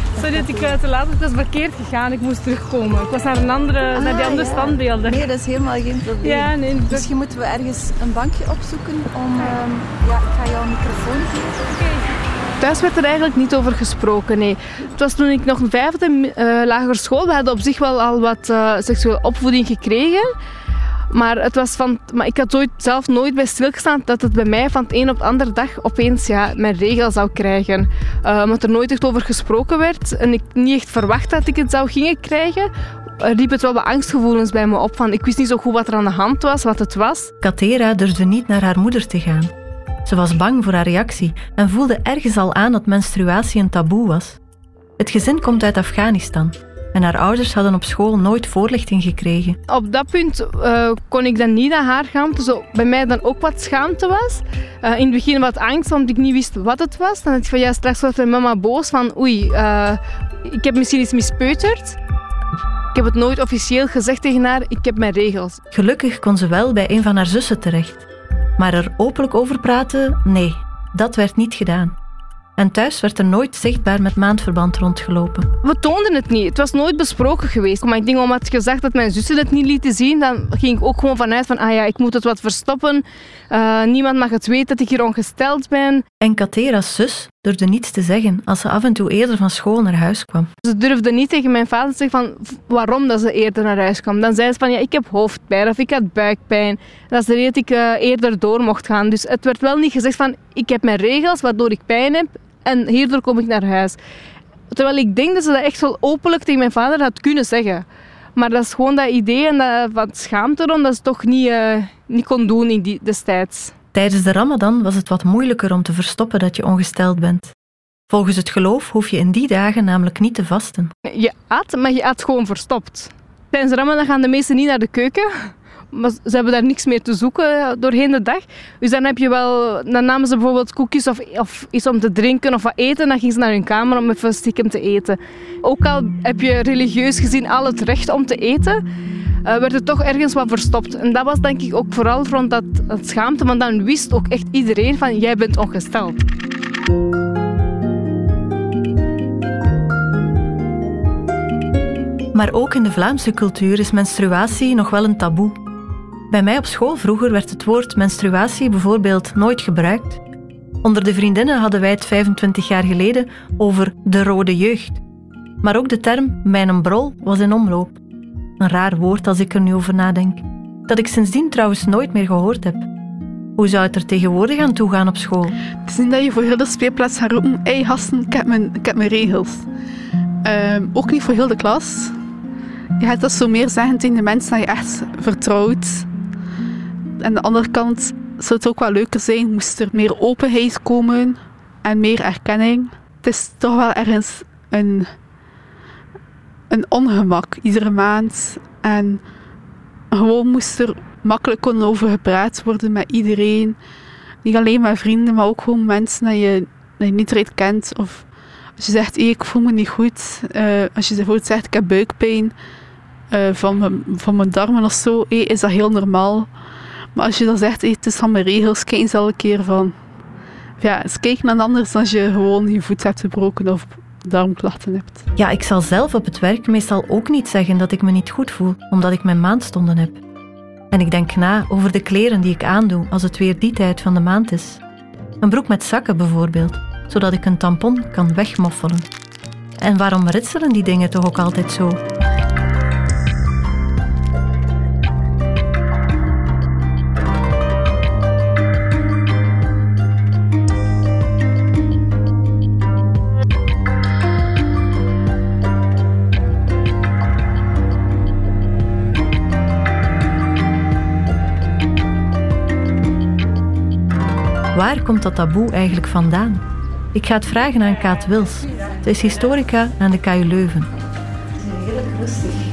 Sorry dat ik uh, te laat was verkeerd gegaan. Ik moest terugkomen. Ik was naar, een andere, ah, naar die andere standbeelden. Nee, dat is helemaal geen probleem. Ja, nee, Misschien moeten we ergens een bankje opzoeken om... Um, ja, ik ga jou een microfoon geven. Okay. Thuis werd er eigenlijk niet over gesproken, nee. Het was toen ik nog een vijfde uh, lagere school. We hadden op zich wel al wat uh, seksuele opvoeding gekregen. Maar, het was van, maar ik had ooit, zelf nooit bij stilgestaan dat het bij mij van het een op de andere dag opeens ja, mijn regel zou krijgen. Uh, er nooit echt over gesproken werd en ik niet echt verwacht dat ik het zou gingen krijgen, riep het wel wat angstgevoelens bij me op. Van, ik wist niet zo goed wat er aan de hand was, wat het was. Katera durfde niet naar haar moeder te gaan. Ze was bang voor haar reactie en voelde ergens al aan dat menstruatie een taboe was. Het gezin komt uit Afghanistan en haar ouders hadden op school nooit voorlichting gekregen. Op dat punt uh, kon ik dan niet naar haar gaan, dus bij mij dan ook wat schaamte was. Uh, in het begin wat angst, omdat ik niet wist wat het was. Dan dacht ik van ja, straks wordt mijn mama boos van oei, uh, ik heb misschien iets mispeuterd. Ik heb het nooit officieel gezegd tegen haar, ik heb mijn regels. Gelukkig kon ze wel bij een van haar zussen terecht. Maar er openlijk over praten, nee, dat werd niet gedaan. En thuis werd er nooit zichtbaar met maandverband rondgelopen. We toonden het niet. Het was nooit besproken geweest. Maar ik denk omdat gezegd dat mijn zussen het niet lieten zien, dan ging ik ook gewoon vanuit van ah ja, ik moet het wat verstoppen. Uh, niemand mag het weten dat ik hier ongesteld ben. En Katera's zus durfde niets te zeggen als ze af en toe eerder van school naar huis kwam. Ze durfde niet tegen mijn vader te zeggen van waarom dat ze eerder naar huis kwam. Dan zei ze van ja, ik heb hoofdpijn of ik had buikpijn. Dat is de reden dat ik uh, eerder door mocht gaan. Dus het werd wel niet gezegd van ik heb mijn regels waardoor ik pijn heb en hierdoor kom ik naar huis. Terwijl ik denk dat ze dat echt wel openlijk tegen mijn vader had kunnen zeggen. Maar dat is gewoon dat idee en dat van schaamte erom dat ze toch niet, uh, niet kon doen in die, destijds. Tijdens de ramadan was het wat moeilijker om te verstoppen dat je ongesteld bent. Volgens het geloof hoef je in die dagen namelijk niet te vasten. Je at, maar je at gewoon verstopt. Tijdens de ramadan gaan de meesten niet naar de keuken. Maar ze hebben daar niks meer te zoeken doorheen de dag. Dus dan heb je wel, dan namen ze bijvoorbeeld koekjes of, of iets om te drinken of wat eten. Dan gingen ze naar hun kamer om even stiekem te eten. Ook al heb je religieus gezien al het recht om te eten, uh, werd het toch ergens wat verstopt. En dat was denk ik ook vooral rond dat, dat schaamte, want dan wist ook echt iedereen van jij bent ongesteld. Maar ook in de Vlaamse cultuur is menstruatie nog wel een taboe. Bij mij op school vroeger werd het woord menstruatie bijvoorbeeld nooit gebruikt. Onder de vriendinnen hadden wij het 25 jaar geleden over de rode jeugd. Maar ook de term mijn brol was in omloop. Een raar woord als ik er nu over nadenk. Dat ik sindsdien trouwens nooit meer gehoord heb. Hoe zou het er tegenwoordig aan toe gaan op school? Het is niet dat je voor heel de speelplaats gaat roepen: hé hey, ik heb mijn, ik heb mijn regels. Ehm, ook niet voor heel de klas. Je hebt dat zo meer zeggen tegen de mensen dat je echt vertrouwt. Aan de andere kant zou het ook wel leuker zijn, moest er meer openheid komen en meer erkenning. Het is toch wel ergens een, een ongemak iedere maand. En gewoon moest er makkelijk over gepraat worden met iedereen. Niet alleen met vrienden, maar ook gewoon mensen die je, niet direct kent. Of als je zegt, ik voel me niet goed. Uh, als je bijvoorbeeld zegt, ik heb buikpijn uh, van, mijn, van mijn darmen of zo, is dat heel normaal. Maar als je dan zegt, hey, het is van mijn regels, kijk eens al een keer van... Ja, eens kijken naar anders als je gewoon je voet hebt gebroken of darmklachten hebt. Ja, ik zal zelf op het werk meestal ook niet zeggen dat ik me niet goed voel, omdat ik mijn maandstonden heb. En ik denk na over de kleren die ik aandoe als het weer die tijd van de maand is. Een broek met zakken bijvoorbeeld, zodat ik een tampon kan wegmoffelen. En waarom ritselen die dingen toch ook altijd zo? Waar komt dat taboe eigenlijk vandaan? Ik ga het vragen aan Kaat Wils. Ze is historica aan de KU Leuven. Heel rustig.